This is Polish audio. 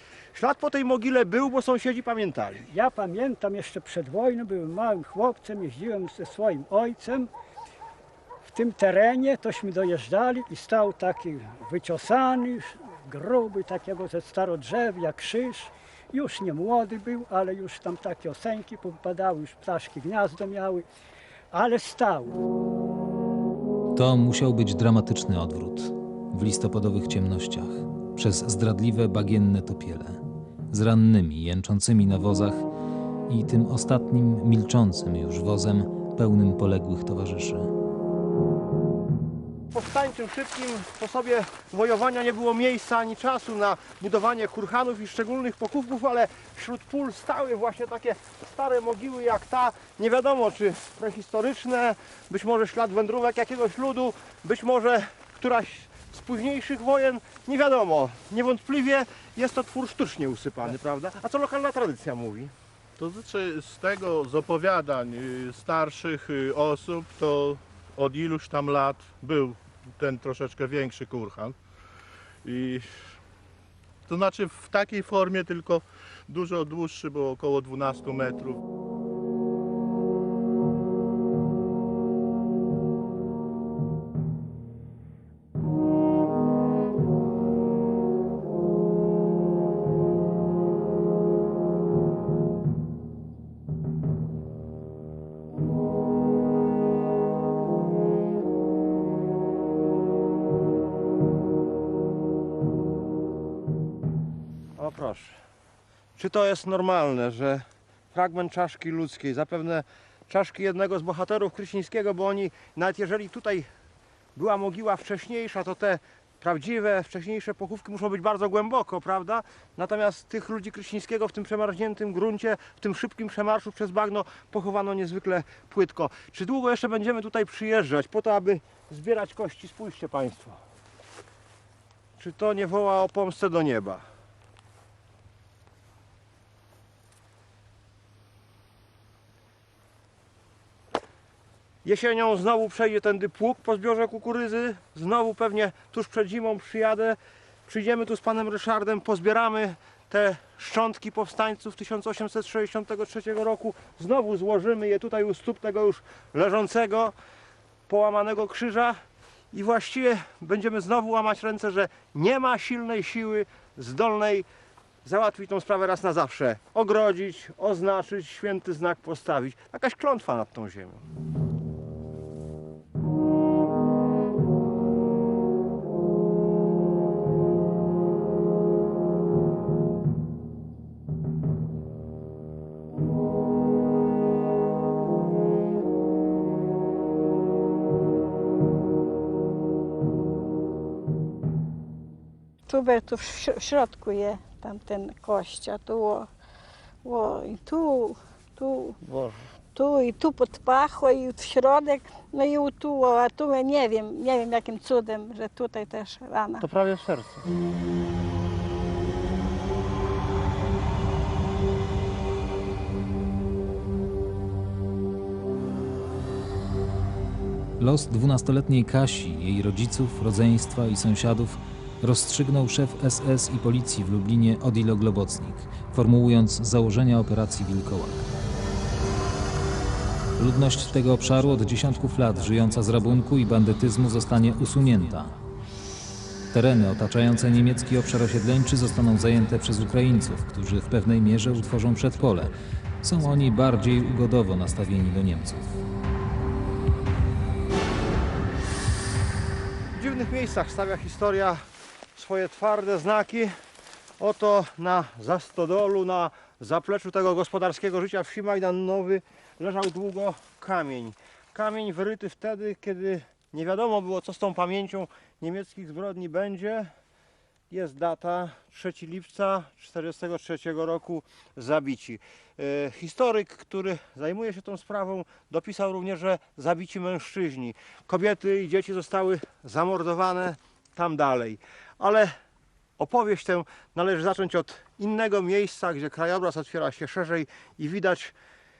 Ślad po tej mogile był, bo sąsiedzi pamiętali. Ja pamiętam jeszcze przed wojną, byłem małym chłopcem, jeździłem ze swoim ojcem. W tym terenie tośmy dojeżdżali i stał taki wyciosany, gruby, takiego ze starodrzewia, krzyż. Już nie młody był, ale już tam takie oseńki popadały, już ptaszki gniazdo miały, ale stał. To musiał być dramatyczny odwrót. W listopadowych ciemnościach, przez zdradliwe bagienne topiele, z rannymi jęczącymi na wozach i tym ostatnim milczącym już wozem pełnym poległych towarzyszy. Powstańczym, szybkim sposobie wojowania nie było miejsca ani czasu na budowanie kurhanów i szczególnych pokówków, ale wśród pól stały właśnie takie stare mogiły jak ta, nie wiadomo czy prehistoryczne, być może ślad wędrówek jakiegoś ludu, być może któraś z późniejszych wojen, nie wiadomo. Niewątpliwie jest to twór sztucznie usypany, prawda? A co lokalna tradycja mówi? To znaczy z tego, z opowiadań y, starszych y, osób, to od iluś tam lat był ten troszeczkę większy kurhan. I to znaczy w takiej formie, tylko dużo dłuższy, bo około 12 metrów. To jest normalne, że fragment czaszki ludzkiej, zapewne czaszki jednego z bohaterów Krysińskiego, bo oni, nawet jeżeli tutaj była mogiła wcześniejsza, to te prawdziwe, wcześniejsze pochówki muszą być bardzo głęboko, prawda? Natomiast tych ludzi Krysińskiego w tym przemarzniętym gruncie, w tym szybkim przemarszu przez bagno pochowano niezwykle płytko. Czy długo jeszcze będziemy tutaj przyjeżdżać po to, aby zbierać kości? Spójrzcie Państwo. Czy to nie woła o pomstę do nieba? Jesienią znowu przejdzie tędy pług po zbiorze kukurydzy. Znowu pewnie tuż przed zimą przyjadę. Przyjdziemy tu z panem Ryszardem, pozbieramy te szczątki powstańców 1863 roku. Znowu złożymy je tutaj u stóp tego już leżącego, połamanego krzyża. I właściwie będziemy znowu łamać ręce, że nie ma silnej siły zdolnej załatwić tą sprawę raz na zawsze. Ogrodzić, oznaczyć, święty znak postawić. Jakaś klątwa nad tą ziemią. Tu w, śr- w środku jest tam ten kość, a tu, o, o, i tu, tu, Boże. tu i tu pod pachą i w środek, no i u tu, o, a tu ja nie wiem, nie wiem jakim cudem, że tutaj też rana. To prawie w sercu. Los dwunastoletniej Kasi, jej rodziców, rodzeństwa i sąsiadów rozstrzygnął szef SS i policji w Lublinie Odilo Globocnik, formułując założenia operacji Wilkołak. Ludność tego obszaru od dziesiątków lat żyjąca z rabunku i bandytyzmu zostanie usunięta. Tereny otaczające niemiecki obszar osiedleńczy zostaną zajęte przez Ukraińców, którzy w pewnej mierze utworzą przedpole. Są oni bardziej ugodowo nastawieni do Niemców. W dziwnych miejscach stawia historia swoje twarde znaki. Oto na Zastodolu, na zapleczu tego gospodarskiego życia wsi Majdanowy leżał długo kamień. Kamień wyryty wtedy, kiedy nie wiadomo było, co z tą pamięcią niemieckich zbrodni będzie. Jest data 3 lipca 1943 roku zabici. E, Historyk, który zajmuje się tą sprawą, dopisał również, że zabici mężczyźni. Kobiety i dzieci zostały zamordowane tam dalej. Ale opowieść tę należy zacząć od innego miejsca, gdzie krajobraz otwiera się szerzej i widać